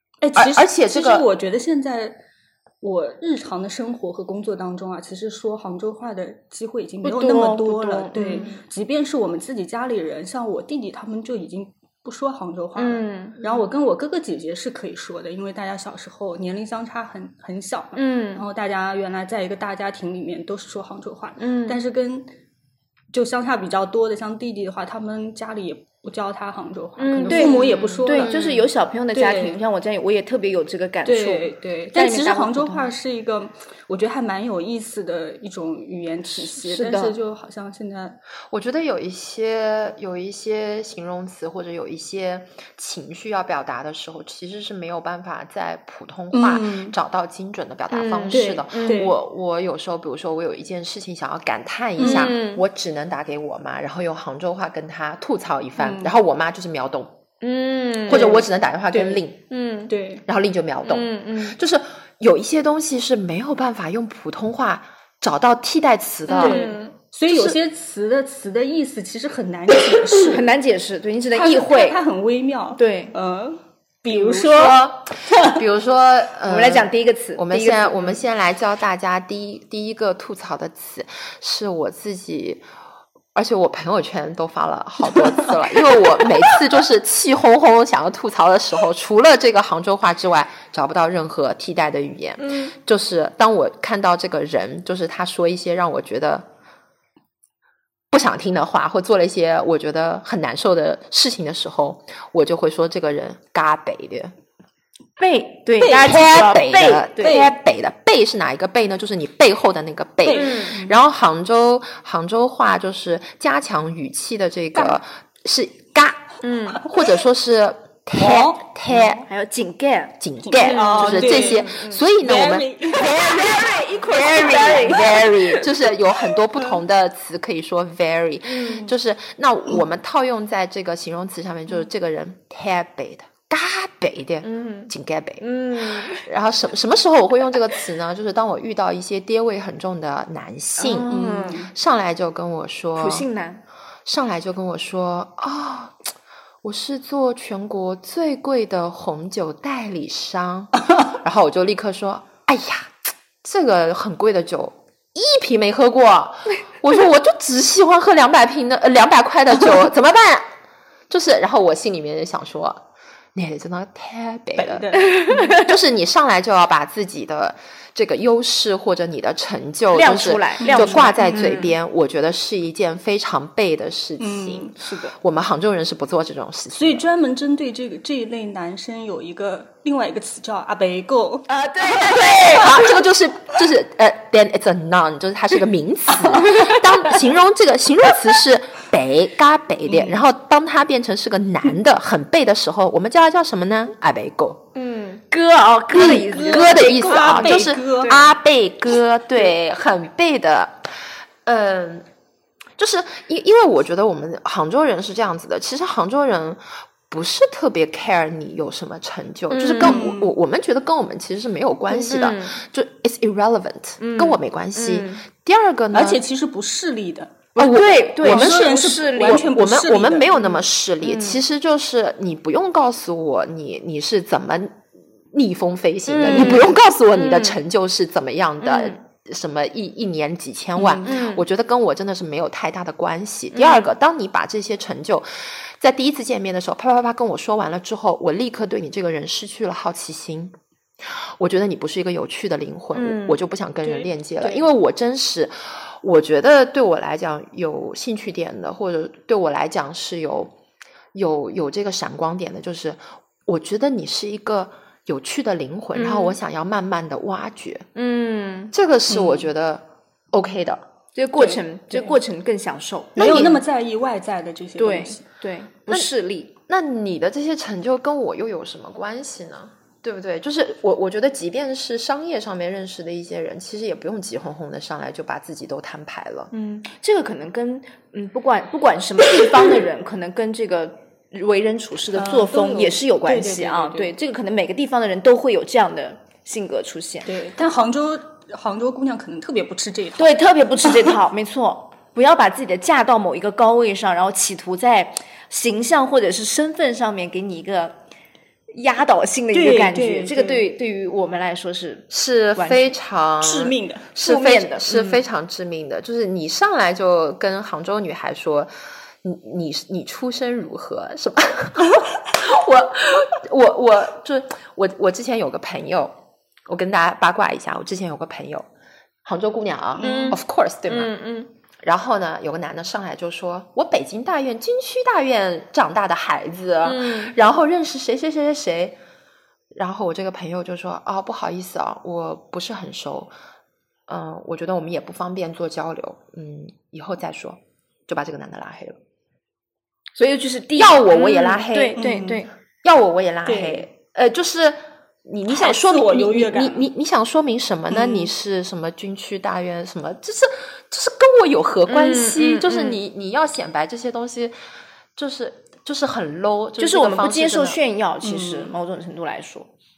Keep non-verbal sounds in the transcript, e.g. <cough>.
哎，而其实而且这其个实我觉得现在我日常的生活和工作当中啊，其实说杭州话的机会已经没有不那么多不了。多对、嗯即便是我们自己家里人，像我弟弟他们就已经不说杭州话了。嗯然后我跟我哥哥姐姐是可以说的，因为大家小时候年龄相差很很小嘛。然嗯后大家原来在一个大家庭里面都是说杭州话的，嗯，但是跟就相差比较多的，像弟弟的话，他们家里也不教他杭州话，嗯可对能父母也不说了。对，就是有小朋友的家庭，对像我这样，我也特别有这个感触。对对，在但里面其实打过杭州普通话话是一个，我觉得还蛮有意思的一种语言体系，是但的是就好像现在，我觉得有一些有一些形容词或者有一些情绪要表达的时候，其实是没有办法在普通话嗯找到精准的表达嗯方式的。嗯对我我有时候，比如说我有一件事情想要感叹一下，嗯我只能打给我妈，然后用杭州话跟她吐槽一番，嗯然后我妈就是秒懂，嗯，或者我只能打电话对跟令，嗯对然后令就秒懂。嗯嗯，就是有一些东西是没有办法用普通话找到替代词的。啊对所以有就是些词的词的意思其实很难解释，很难解释，对你只它能意它会。它很微妙。，对，呃，比比如如说，说，比如说，呃 <laughs> 我们来讲第一个词，我们第一个现在词我们先来教大家第一第一个吐槽的词，是我自己，而且我朋友圈都发了好多次了，因为我每次就是气哄哄想要吐槽的时候，除了这个杭州话之外，找不到任何替代的语言。嗯，就是当我看到这个人，就是他说一些让我觉得不想听的话，或做了一些我觉得很难受的事情的时候，我就会说这个人嘎北的。背，对，背大家记住啊北背的，，对，背北的背是哪一个背呢？就是你背后的那个背。背嗯然后杭州杭州话就是加强语气的这个是嘎，嗯，或者说是贴哦贴还有井盖，井盖哦盖，就是这对些。嗯所以呢，我们 Very- very very very 就是有很多不同的词可以说 very，嗯就是那我们套用在这个形容词上面，就是这个人贴北的嘎白一点，嗯井盖白。嗯，然后什什么时候我会用这个词呢？就是当我遇到一些爹味很重的男性，嗯上来就跟我说普，信男，上来就跟我说啊、我是做全国最贵的红酒代理商， <laughs> 然后我就立刻说，哎呀，这个很贵的酒。一瓶没喝过，我说我就只喜欢喝两百瓶的呃两百块的酒， <laughs> 怎么办？就是，然后我心里面想说，那真的太白了，对， <laughs> 就是你上来就要把自己的这个优势或者你的成就亮就是出来亮就出挂来嗯在嘴边，我觉得是一件非常背的事情。嗯，是的。我们杭州人是不做这种事情的，所以专门针对这个这一类男生有一个另外一个词叫阿北狗，啊， <laughs> 对，对，好，哎啊这个就是就是呃，then it's a noun，就是它是一个名 <laughs> 词。当形容这个形容词是北嘎北的，嗯然后当它变成是个男的很背的时候，我们叫它叫什么呢？阿北狗。嗯，哥啊，哥的意思，哥的意思阿啊，贝就是哥阿贝哥，对，很背的，嗯，就是因因为我觉得我们杭州人是这样子的，其实杭州人。不是特别 care 你有什么成就，就是跟我我我们觉得跟我们其实是没有关系的，嗯就 it's irrelevant，、跟我没关系。嗯第二个呢，而且其实不势利的，哦我对对我们有些人是是不完我全不我们势利我们的没有那么势利，其实就是你不用告诉我你你是怎么逆风飞行的，嗯你不用告诉我你的嗯成就是怎么样的。嗯什么一一年几千万，嗯我觉得跟我真的是没有太大的关系。第二个，当你把这些成就在第一次见面的时候啪啪啪跟我说完了之后，我立刻对你这个人失去了好奇心。我觉得你不是一个有趣的灵魂，嗯我就不想跟人对链接了，对因为我真实，我觉得对我来讲有兴趣点的，或者对我来讲是有有有这个闪光点的，就是我觉得你是一个有趣的灵魂，然后我嗯想要慢慢的挖掘，嗯，这个是我嗯觉得 OK 的。这个过程，对这个过程更享受，没有你那么在意外在的这些对东西。对，不势利，那你的这些成就跟我又有什么关系呢？对不对？就是我，我觉得即便是商业上面认识的一些人，其实也不用急哄哄的上来就把自己都摊牌了。嗯，这个可能跟嗯，不管不管什么地方的人，可能跟这个。为人处事的嗯作都风有也是有关对对系对啊，对对这个可能每个地方的人都会有这样的性格出现。对，但杭州杭州姑娘可能特别不吃这一套。对，特别不吃这套，没错。不要把自己的架到某一个高位上，然后企图在形象或者是身份上面给你一个压倒性的一个对感对觉。这个对对对于我们来说是是完非常致，命的，是负非面的是嗯非常致命的。就是你上来就跟杭州女孩说，你你你出身如何？什么？ <laughs> 我我我就是我我之前有个朋友，我跟大家八卦一下，我之前有个朋友，杭州姑娘啊、嗯 o f course 对吗？嗯然后呢，有个男的上来就说：“我北京大院、军区大院长大的孩子，嗯然后认识谁谁谁谁谁。”然后我这个朋友就说：“啊，不好意思啊，我不是很熟，嗯，我觉得我们也不方便做交流，嗯，以后再说。”就把这个男的拉黑了。所以就是第一要我我也拉嗯黑对对嗯对，要我我也拉对黑。呃，就是你你想说自明我你优你越感你你你想说明什么呢？嗯你是什么军区大院什么？就是就是跟我有何关系？嗯嗯就是嗯你你要显摆这些东西，就是就是很 low，就是是这我个们不方式接受真的炫耀，其实嗯某种程度来说。